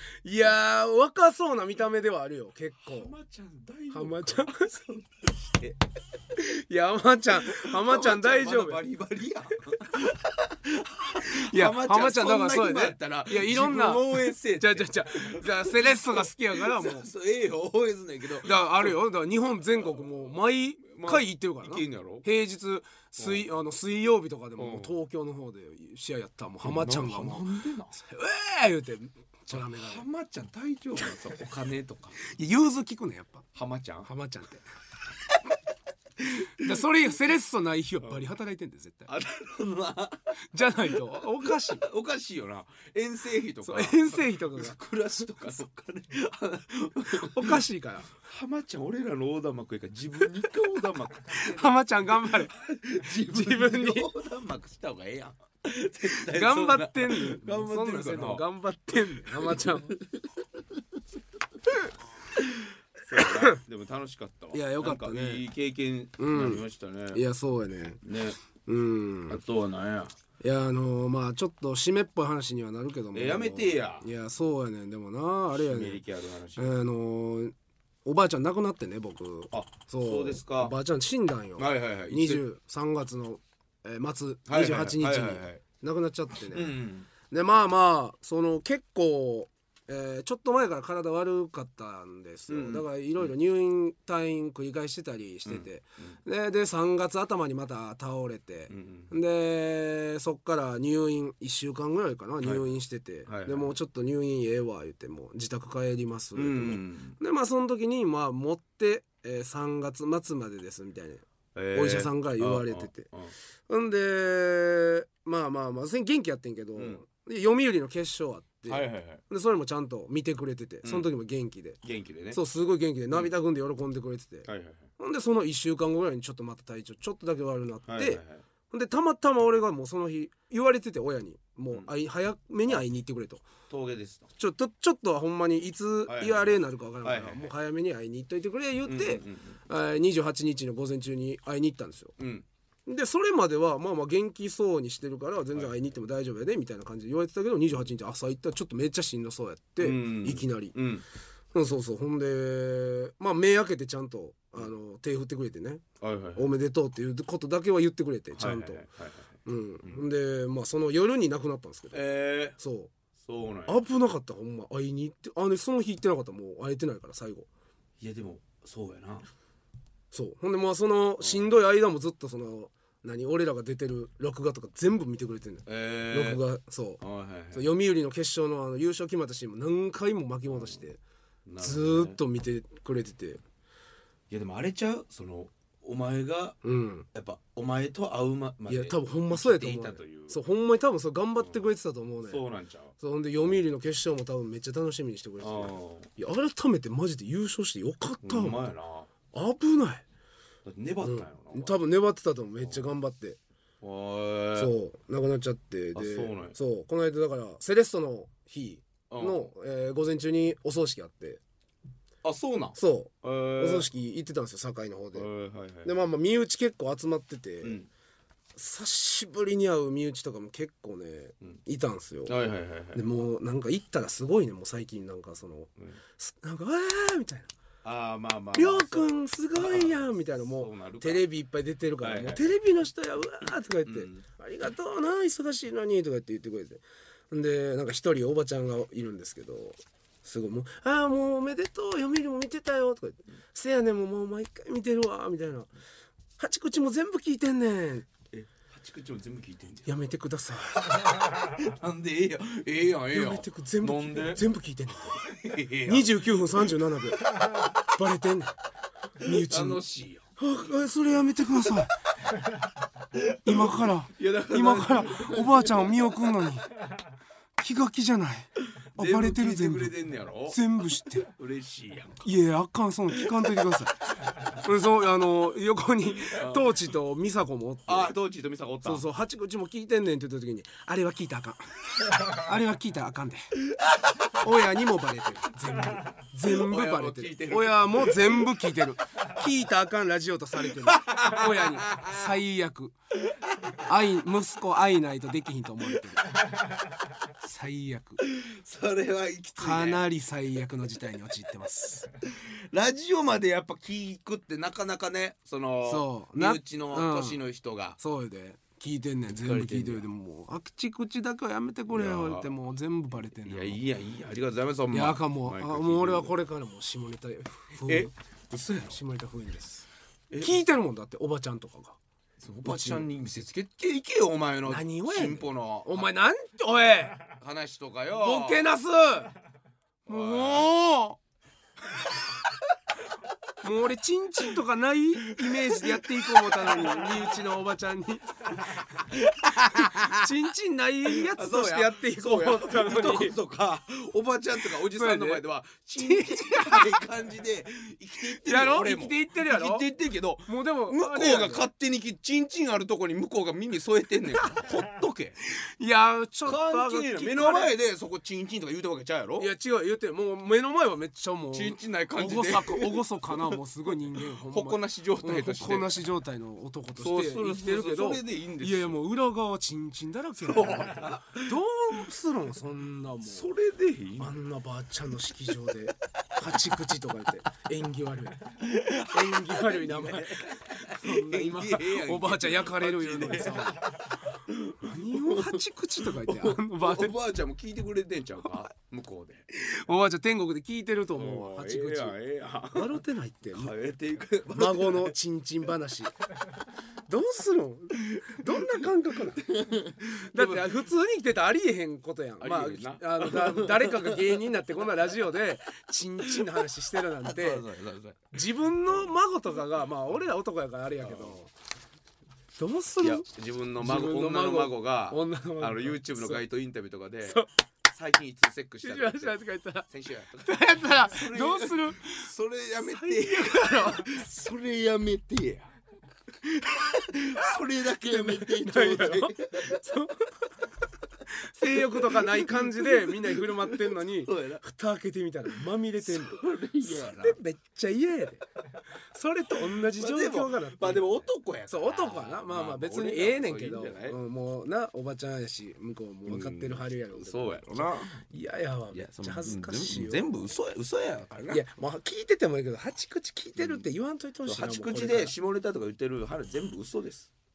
いやー若そうな見た目ではあるよ結構浜ちゃん大丈夫浜ちゃんそんなしていや浜ちゃん浜ちゃん大丈浜夫ちゃんまだバリバリやんいや浜ちゃん浜ちゃんだからそそんうな暇ややねったらいやいろんな自分応援せえってじゃあじゃあじゃあじゃあセレッソが好きやからもうだかそうそうええよ応援すんねんけどらあるよだから日本全国もう毎回行ってるからな行けんやろ平日水あの水曜日とかでもうんもう東京の方で試合やったらもう浜ちゃんがもうなんでな「ええ!」言うてちょらめがね浜ちゃん大丈夫なんですよお金とかいや融通聞くねやっぱ浜ちゃん浜ちゃんって だからそれ以外セレッソない日はバリ働いてんだよ絶対あなるほどなじゃないとおかしいおかしいよな遠征費とそかう遠征費とかが暮らしとかそっかねおかしいから浜ちゃん俺らの横断幕やから自分に一回横断幕浜ちゃん頑 張れ自分に横断幕した方がええやん絶対そ頑んな張ってんねん頑張っそてるからんなんせんでなも頑張ってんねん浜ちゃんそうやなでも楽しかったわいやよかったねなんいい経験になりましたね、いやそうやねねうんあとはなんやいやあのーまあちょっと締めっぽい話にはなるけどもえやめてやいやそうやねんでもなあれやねメんリキある話あのーおばあちゃん亡くなってね僕あそうですかおばあちゃん死んだんよ、はいはいはい23月の、えー末はいはいはい28日にはいはいはい亡くなっちゃってね、うんでまあまあその結構、えーちょっと前から体悪かったんですよ、うんだからいろいろ入院退院繰り返してたりしてて、でで3月頭にまた倒れてうんう、んでそっから入院1週間ぐらいかな入院してて、はいはいでもうちょっと入院ええわ言ってもう自宅帰ります、うんでまあその時にまあ持って、えー3月末までですみたいなえーお医者さんから言われててあああんでまあまあまあ全に元気やってんけど、うんで読売の決勝あって、はいはいはいでそれもちゃんと見てくれててその時も元気で、元気でねそうすごい元気で涙ぐんで喜んでくれてて、はいはいはいほんでその1週間後ぐらいにちょっとまた体調ちょっとだけ悪くなって、はいはいはいほんでたまたま俺がもうその日言われてて親にもううん会い、早めに会いに行ってくれと峠ですとちょっとちょっとはほんまにいつはいはいいやあれになるかわからんから、はいはいはいもう早めに会いに行っといてくれ言って、うんうんえー28日の午前中に会いに行ったんですようんうんでそれまではまあまあ元気そうにしてるから全然会いに行っても大丈夫やでみたいな感じで言われてたけど28日朝行ったらちょっとめっちゃしんどそうやって、うんいきなり、うんうん、そうそうほんでまあ目開けてちゃんとあの手振ってくれてねはいはいはい「おめでとう」っていうことだけは言ってくれてちゃんと、はいはいはいはいうん、ほんでまあその夜に亡くなったんですけどえーそうそうなんや危なかったほんま会いに行ってあでその日行ってなかったらもう会えてないから最後いやでもそうやなそうほんでまあそのしんどい間もずっとその何俺らが出てる録画とか全部見てくれてんのよ、ええー、録画そう画はいはいはいそう読売の決勝のあの優勝決まったシーンも何回も巻き戻してなるほずどねーっと見てくれてていやでもあれちゃうそのお前がうんやっぱお前と会うままいでや多分ほんまそうやと思う,、生きていたというそうほんまに多分そう頑張ってくれてたと思うね、そうなんちゃうそうほんで読売の決勝も多分めっちゃ楽しみにしてくれててあいや改めてマジで優勝してよかったあわうまいなだ危ないって粘ったんやろな多分粘ってたと思うめっちゃ頑張っておいそうなくなっちゃってであそうなんやそうこの間だからセレッソの日の、えー午前中にお葬式あってうんあそうなんそえうーお葬式行ってたんですよ堺の方ではいはいはいでまあまあ身内結構集まってて、うん久しぶりに会う身内とかも結構ね、うんいたんすよ、はいはいはいはいでもうなんか行ったらすごいねもう最近なんかそのうんすなんか「えー!」みたいなああまあまあまありょうくんすごいやんみたいなもそうなるうかテレビいっぱい出てるから、はいはいもうテレビの人やうわーとか言って「うんありがとうな忙しいのに」とか言って言ってくれてでなんか一人おばちゃんがいるんですけどすごいもう「ああもうおめでとう読売も見てたよ」とか言って「せやねんもうもう毎回見てるわ」みたいな「八口も全部聞いてんねんえ八口も全部聞いてんじやめてください」ゃんなんでええやんええやんええややめんてく全部なんで全部聞いてんねんええやん29分37秒バレてんねん身内に楽しいよあそれやめてください今からいやだから今からおばあちゃんを見送るのに気が気じゃないあバレてる全全部部聞いてくれてんねやろ全部知ってる嬉しいやんかいやいやあかんその聞かんといてください俺そうあの横にトーチと美佐子もおってあ当時と美佐子おったそうそう八口も聞いてんねんって言った時にあれは聞いたらあかん あれは聞いたらあかんで親にもバレてる全部全部バレてる親も聞親もいてる全部聞いてる聞いたらあかんラジオとされてる親に最悪愛息子会いないとできひんと思われてる最悪それはきつかいねなり最悪の事態に陥ってますラジオまでやっぱ聞くってなかなかねそのそう身な内の年の人が、そうやで聞いてんねん全部聞いてるでもうあ口口だけはやめてくれよってもう全部バレてんねんいやいいやいいやありがとうございますほんいまやあかんもうあ毎回聞いてもう俺はこれからもう下ネタ風え嘘やろ下ネタ風にです聞いてるもんだっておばちゃんとかがおばちゃんに見せつけていけよお前の何をやねん進歩のお前なんおい話とかよボケなすもうもう俺チンチンとかないイメージでやっていこう思ったのに身内のおばちゃんに チンチンないやつとしてやっていこう思ったのそうやいにとことかおばちゃんとかおじさんの前ではちんちんい感じで生きていってるやろ俺も生きていってるやろ生きていってるけどもうでも向こあれやうがね勝手にきちんちんあるとこに向こうが耳添えて んねんからほっとけいやちょっと関係ない目の前でそこちんちんとか言うたわけちゃうやろいや違う言ってるもう目の前はめっちゃもうちんちんない感じおごでさかおごそかなもうすごい人間ほんまほこなし状態としてほこなし状態の男とそうしてそうそう生きてるけどそれでいいんですよやいやもう裏側チンチンだらけやからどうするのそんなもうそれでいいあんなばあちゃんの式場で八口とか言って縁起悪い縁起悪い名前そんな今縁起ええやんけおばあちゃん焼かれるいうの にさ何を八口とか言ってあの おばあちゃんばあちゃんも聞いてくれてんちゃうか向こうでおばあちゃん天国で聞いてると思うわ八ええ口やんええやん 笑ってないって変えて いく孫のちんちん話どうするんどんな感覚なのだって普通に生きてたらありえへんことやんあまりえへんなああのだ誰かが芸人になってこんなラジオでちんちんの話してるなんてそうそうそうそう自分の孫とかがまあ俺ら男やからあれやけどどうすいやる自分の自孫分の孫女の孫が女の孫あの YouTube の街頭インタビューとかでそう最近いつセックスちしんた ちんと話とかか言ったら先週やとかやったらどうする それやめて それやめてやそれだけやめ てちょうだいそう性欲とかない感じでみんなに振る舞ってんのにそうやな蓋開けてみたらまみれてんの嫌やなそれめっちゃ嫌やでそれと同じまあ状で況もがなってるまあでも男やからそう男はなまあまあ別にええねんけど俺らはそういいんじゃないうんもうなおばちゃんやし向こうも分かってるはるやろけどそうやろないややわめっそちのゃ恥ずかしいよ全部嘘や嘘やからないやもう聞いててもいいけど八口聞いてるって言わんといてほしいな八もうこ口れからで下ネタとか言ってる腹全部嘘です